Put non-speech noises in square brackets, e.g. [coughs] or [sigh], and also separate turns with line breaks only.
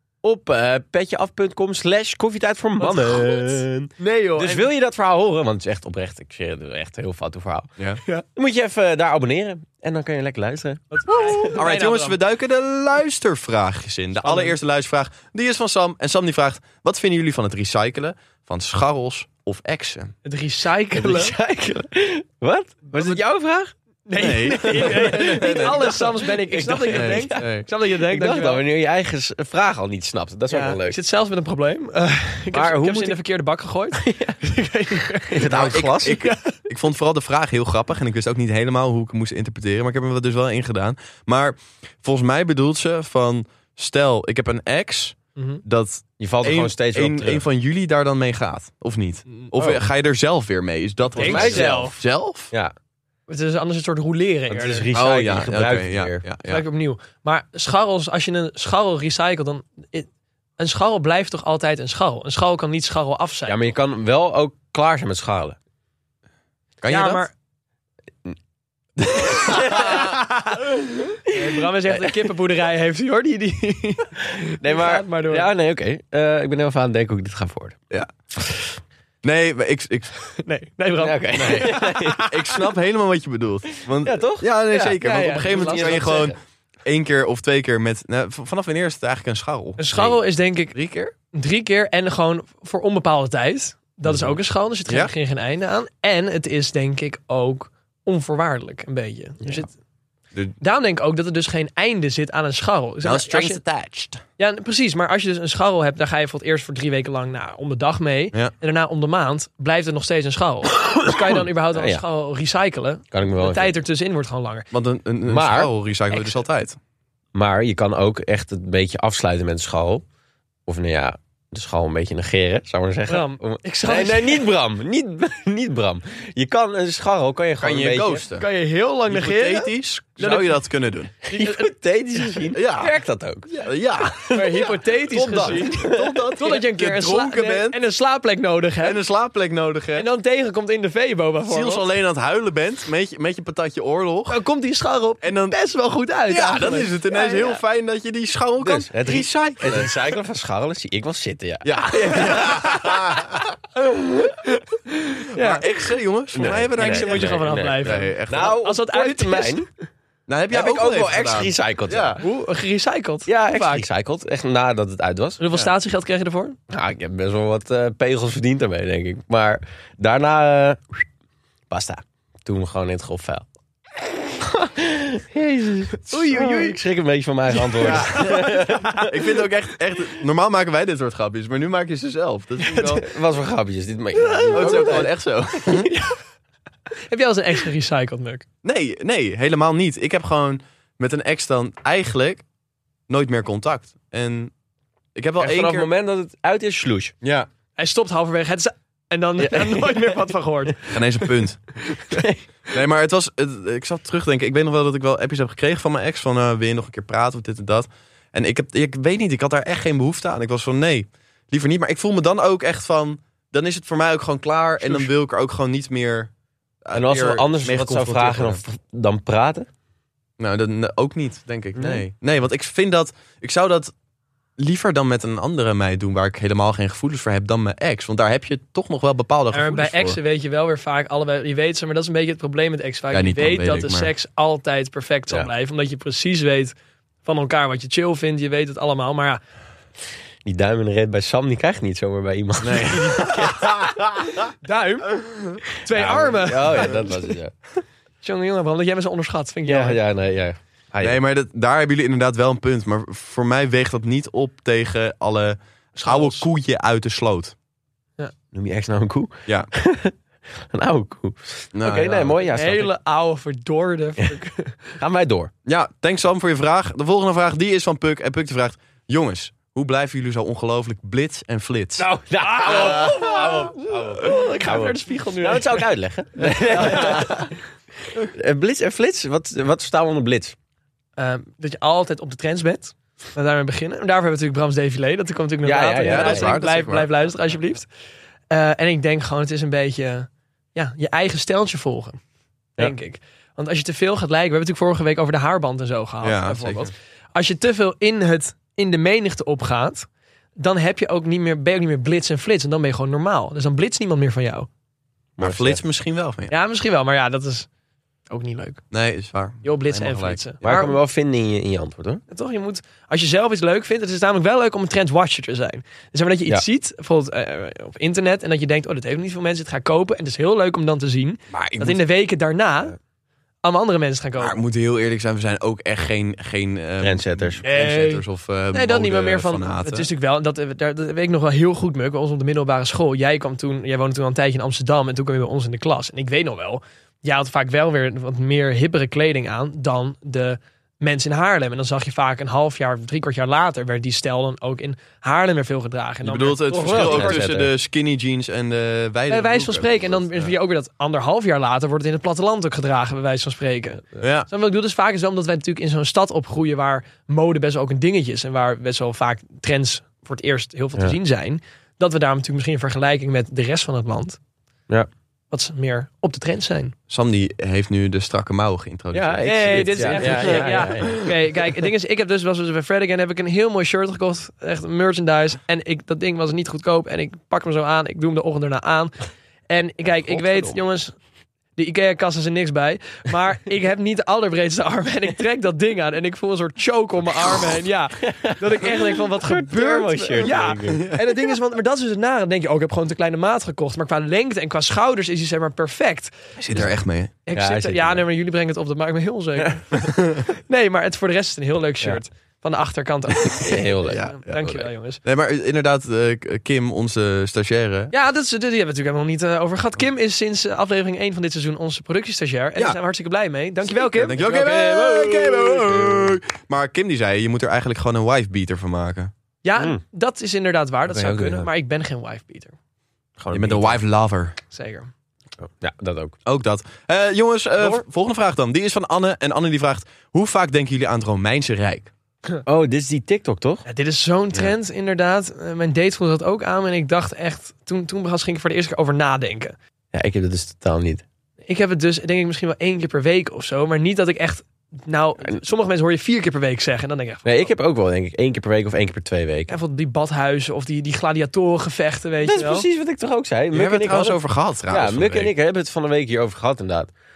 op eh, petjeaf.com slash koffietijd voor mannen.
Nee joh.
Dus wil je dat verhaal horen, want het is echt oprecht, ik zeg het het is echt een heel fout verhaal.
Ja.
Dan moet je even eh, daar abonneren en dan kun je lekker luisteren.
Alright, jongens, we duiken de luistervraagjes in. De allereerste luistervraag, die is van Sam. En Sam die vraagt, wat vinden jullie van het recyclen van scharrels of exen?
Het recyclen.
[laughs] Recyclen. Wat? Was dit jouw vraag?
Nee, nee, nee, niet alles. Soms ben ik. Ik snap dat je het denkt.
Nee.
Ik snap dat je het denkt.
Ik dacht
dankjewel.
al, wanneer je eigen s- vraag al niet snapt. Dat is ook
Ja,
wel
Ik
leuk.
zit zelfs met een probleem. Eh, [laughs] ik
Maar
heb,
hoe
ze- ik heb
moet
ze in de
ik-
verkeerde bak
[laughs]
gegooid.
In het oude glas.
Ik, ik vond vooral de vraag heel grappig en ik wist ook niet helemaal hoe ik hem moest interpreteren, maar ik heb hem er dus wel in gedaan. Maar volgens mij bedoelt ze van, stel ik heb een ex,
Mhm.
dat
je valt er
een,
gewoon steeds weer op
een-
terug.
een van jullie daar dan mee gaat, of niet? Of
Oh.
ga je er zelf weer mee? Is dat
Denk
wat het is?
zelf.
Zelf? Oh
Ja.
Het is anders een soort rouleren
Want
eerder.
het is recyclen,
ja,
je gebruikt
oké,
het
ja,
weer.
ja, ja.
Gebruik het opnieuw. Maar scharrels, als je een scharrel recycelt, dan... Een scharrel blijft toch altijd een scharrel? Een scharrel kan niet scharrel af zijn.
Ja, maar je kan wel ook klaar zijn met schalen.
Kan
Ja,
je dat?
maar- Nee, Bram is echt een kippenboerderij heeft hij hoor. Die, die...
Nee,
gaat
maar...
maar door.
Ja, nee, oké. Eh, ik ben heel veel aan het denken hoe ik dit ga verwoorden.
Nee, maar ik, ik,
Nee, Oh, nee Bram.
Ja, oké. [laughs]
ik snap helemaal wat je bedoelt. Want,
Ja, toch?
Ja, nee,
Ja,
zeker.
ja,
want
ja,
op een gegeven
dat
moment
is
kan je
lastig
gewoon één keer of twee keer met... Nou, v- vanaf wanneer is het eigenlijk een scharrel?
Een scharrel is denk ik
Drie keer?
drie keer en gewoon voor onbepaalde tijd. Dat is ook een scharrel, dus het
Mhm. Ja.
geeft geen, geen einde aan. En het is denk ik ook onvoorwaardelijk een beetje. Dus het,
De- Nou,
daarom denk ik ook dat er dus geen einde zit aan een scharrel. Zeg maar, als je-
attached.
Ja, precies. Maar als je dus een scharrel hebt, dan ga je voor het eerst voor drie weken lang nou, om de dag mee.
Ja.
En daarna om de maand blijft het nog steeds een scharrel. [coughs] dus kan je dan überhaupt al een
Ja, ja.
scharrel recyclen?
Kan ik me wel
Oh,
De
even-
tijd ertussenin wordt gewoon langer.
Want een, een, een
Maar-
scharrel recyclen we dus altijd.
Maar je kan ook echt het een beetje afsluiten met een schaal. Of nou ja, de schaal een beetje negeren, zou ik maar zeggen.
Bram,
Om-
ik zou-
Nee, nee, niet Bram. Niet, [laughs] niet Bram. Je kan een scharrel, kan je gewoon
Kan je
een beetje...
ghosten?
Kan je heel lang
Hypothetisch zou je dat kunnen doen.
[laughs] Hypothetisch gezien
Ja.
werkt dat ook.
Ja, ja.
Maar hypothetisch
totdat-
gezien.
Totdat,
Totdat je een keer een, sla-
dronken
nee,
bent
en een slaapplek nodig hebt.
en een slaapplek nodig
En
hebt.
dan tegenkomt in de Vebo
Ziels
bijvoorbeeld.
alleen aan het huilen bent met je, met je patatje oorlog.
Dan komt die scharrel
En dan,
best wel goed uit.
ja,
eigenlijk.
dan is het ineens
Ja, ja.
heel fijn dat je die scharrel
Dus,
kan
het re-
recyclen.
Het recyclen van scharrelen zie ik wel zitten, ja.
Ja.
[laughs]
[laughs] Maar echt, hè, jongens. Voor
Nee,
mij hebben we daar
nee,
echt
moet je
nee,
gewoon vanaf
nee,
blijven.
nee, echt.
Nou,
Als dat
op korte
uit is,
nou heb jij
heb ik ook wel
echt
ex gerecycled. Ja,
Ja.
Hoe? Gerecycled?
ja
Hoe
ex
vaak?
gerecycled. Echt nadat het uit was.
Hoeveel statiegeld kreeg je ervoor?
Nou, ik heb best wel wat eh, pegels verdiend daarmee, denk ik. Maar daarna... eh, basta. Toen gewoon in het grofvuil. [laughs] Jezus. Oei, oei, oei. Ik schrik een beetje van mijn eigen antwoorden.
Ik vind ook echt, echt... Normaal maken wij dit soort grapjes, maar nu maak je ze zelf. Dat vind ik wel...
Het was voor grapjes. Dit, maar,
Oh, het is ook gewoon echt zo.
Heb jij als een ex gerecycled, Muk?
Nee, nee, helemaal niet. Ik heb gewoon met een ex dan eigenlijk nooit meer contact. En ik heb wel
Echt
één
vanaf
keer...
het moment dat het uit is, sloes.
Ja.
Hij stopt halverwege. Het is- En [laughs] dan heb ik nooit meer wat van gehoord.
Geen eens een punt. [laughs] Nee, maar het was. het- ik zat terugdenken. Ik weet nog wel dat ik wel appjes heb gekregen van mijn ex. Van eh wil je nog een keer praten of dit en dat. En ik, heb, ik weet niet, ik had daar echt geen behoefte aan. Ik was van nee, liever niet. Maar ik voel me dan ook echt van. Dan is het voor mij ook gewoon klaar. En dan wil ik er ook gewoon niet meer. eh,
En als
meer
we anders
mee
wat zou
geconfronteerd
vragen dan,
worden.
dan praten.
Nou, dat, nee, ook niet, denk ik. Nee.
Nee.
nee. want ik vind dat. Ik zou dat liever dan met een andere meid doen. Waar ik helemaal geen gevoelens voor heb dan mijn ex. Want daar heb je toch nog wel bepaalde
Maar
gevoelens
bij
voor.
exen weet je wel weer vaak allebei. Je weet ze, maar dat is een beetje het probleem met exen. Vaak
Ja,
je
niet dan,
weet
weet
dat
ik,
de
maar-
seks altijd perfect zal
Ja.
blijven. Omdat je precies weet van elkaar wat je chill vindt. Je weet het allemaal. Maar ja,
Die duim in de reet bij Sam, die krijg je niet zomaar bij iemand. [laughs] Nee. [laughs]
duim. Twee armen.
Oh ja, dat was het, ja.
Jongen, jongen, Bram, dat jij me zo onderschat. Vind
[laughs]
ik
Ja,
jammer.
ja, nee, ja. Ah, ja.
Nee, maar dat, daar hebben jullie inderdaad wel een punt. Maar voor mij weegt dat niet op tegen alle oude koeien uit de sloot.
Noem je ex nou een koe?
Ja.
[laughs] Een oude koe.
Nou,
Oké, nee, mooi. Ja, snap ik.
Hele oude, verdorde.
Gaan wij door.
Ja, thanks Sam voor je vraag. De volgende vraag die is van Puk. En Puk die vraagt... Jongens, hoe blijven jullie zo ongelooflijk blitz en
[laughs]
flits?
Nou, nou, hou op, hou op, hou op.
Ah, ik ga
Oude.
weer naar de spiegel nu.
Nou, dat zou ik uitleggen. [laughs] Eh, Blitz en flits? Wat, wat verstaan we onder blitz?
Ehm, dat je altijd op de trends bent. Laten we daarmee beginnen. En daarvoor hebben we natuurlijk Brams Defilé. Dat komt natuurlijk nog
Ja,
later.
ja, ja, dat is
Dus
waar, dat is
blijf,
waar.
blijf luisteren alsjeblieft. Eh, en ik denk gewoon, het is een beetje ja, je eigen steltje
Ja.
volgen. Denk ik. Want als je te veel gaat lijken. We hebben het natuurlijk vorige week over de haarband en zo gehad.
Ja,
bijvoorbeeld. Als je te veel in, het, in de menigte opgaat. Dan heb je ook niet meer, ben je ook niet meer blitz en flits. En dan ben je gewoon normaal. Dus dan blitst niemand meer van jou.
maar flits misschien wel van je.
Ja, misschien wel. Maar ja, dat is ook niet leuk.
Nee, is waar.
Joh, blitsen en
Helemaal gelijk.
flitsen.
Maar ik kan me wel vinden in je, in je antwoord hoor.
Ja, Toch, je moet, als je zelf iets leuk vindt, het is namelijk wel leuk om een trendwatcher te zijn. Dus zeg maar dat je iets ziet, bijvoorbeeld eh, op internet, en dat je denkt, oh, dat heeft niet veel mensen, het ga ik kopen. En het is heel leuk om dan te zien
Maar ik,
dat
moet,
in de weken daarna allemaal andere mensen gaan
maar ik
kopen.
moet heel eerlijk zijn. We zijn ook echt geen... geen eh,
Trendsetters.
trendsetters of eh
Nee, dat niet, maar meer van,
modefanaten.
het is natuurlijk wel, en dat, eh, daar, dat weet ik nog wel heel goed, Muk, bij ons op de middelbare school. Jij kwam toen, jij woonde toen al een tijdje in Amsterdam en toen kwam je bij ons in de klas. En ik weet nog wel, jij had vaak wel weer wat meer hippere kleding aan dan de mensen in Haarlem. En dan zag je vaak een half jaar, drie kwart jaar later... werd die stijl dan ook in Haarlem weer veel gedragen. En
Je
dan
bedoelt
werd
het
toch
verschil
wel
ook
Ja,
tussen
zetten.
de skinny jeans en de wijde
bij wijze van
broeken.
spreken. En dan is weer ook weer dat anderhalf jaar later wordt het in het platteland ook gedragen, bij wijze van spreken. Snap
Ja.
je wat ik bedoel? Dus vaak is wel omdat wij natuurlijk in zo'n stad opgroeien waar mode best wel ook een dingetje is. En waar best wel vaak trends voor het eerst heel veel te
Ja.
zien zijn. Dat we daar natuurlijk misschien in vergelijking met de rest van het land.
Ja.
Wat ze meer op de trend zijn.
Sam die heeft nu de strakke mouwen geïntroduceerd.
Ja, ik-
Hey,
zie
dit is
het,
echt
ja.
een
Ja,
gek,
ja, ja,
ja.
ja.
Oké, kijk, het ding is, ik heb dus, was dus bij Fred again, heb ik een heel mooi shirt gekocht. Echt merchandise. En ik, dat ding was niet goedkoop. En ik pak hem zo aan. Ik doe hem de ochtend erna aan. En kijk, ik weet, jongens, de Ikea-kassen zijn niks bij.
[laughs]
Maar ik heb niet de allerbreedste armen. En ik trek dat ding aan. En ik voel een soort choke om mijn armen. En ja, dat ik echt denk van, wat gebeurt
Thermal
er?
shirt.
Ja,
denk ik.
en het ding is, want, maar dat is dus het nare. Dan denk je, oh, ik heb gewoon te kleine maat gekocht. Maar qua lengte en qua schouders is hij zeg maar perfect.
Hij zit er echt mee.
Ik
Ja, hij zit
zit, ja,
erbij.
nee, maar jullie brengen het op. Dat maakt me heel onzeker.
[laughs]
nee, maar het, voor de rest is het een heel leuk shirt. Van de achterkant ook.
Heel leuk.
Ja, ja,
Dankjewel,
leuk.
jongens.
Nee, maar inderdaad, eh, K- Kim, onze stagiaire.
Ja, dat is, die hebben we natuurlijk helemaal niet eh, over gehad. Kim is sinds eh, aflevering 1 van dit seizoen onze productiestagiair. En daar
Ja.
zijn we hartstikke blij mee. Dankjewel, Kim.
Dankjewel, Kim. Hey, Kim. Maar Kim die zei, je moet er eigenlijk gewoon een wife beater van maken.
Ja,
Mm.
dat is inderdaad waar. Dat,
Dat ben je
zou
ook
kunnen.
weer, ja.
Maar ik ben geen wifebeater.
Gewoon Oh,
Je bent een wife lover.
Zeker.
Ja, dat ook.
Ook dat. Eh, jongens, eh,
Door.
volgende vraag dan. Die is van Anne. En Anne die vraagt, hoe vaak denken jullie aan het Romeinse Rijk?
Oh, dit is die TikTok, toch?
Ja, dit is zo'n trend, inderdaad. Eh, mijn date voelde dat ook aan. En ik dacht echt, toen, toen pas ging ik voor de eerste keer over nadenken.
Ja, ik heb dat dus totaal niet.
Ik heb het dus, denk ik, misschien wel één keer per week of zo. Maar niet dat ik echt. Nou, sommige mensen hoor je vier keer per week zeggen. En dan denk ik echt. van,
Nee, ik heb ook wel, denk ik, één keer per week of één keer per twee weken.
En van die badhuizen of die, die gladiatorengevechten, weet
Dat
je
is
wel.
precies wat ik toch ook zei.
We
Muk
hebben
en
het
ik
trouwens
hadden-
over gehad trouwens.
Ja,
van de
Muk en
week.
ik hebben het van de week hierover gehad, inderdaad.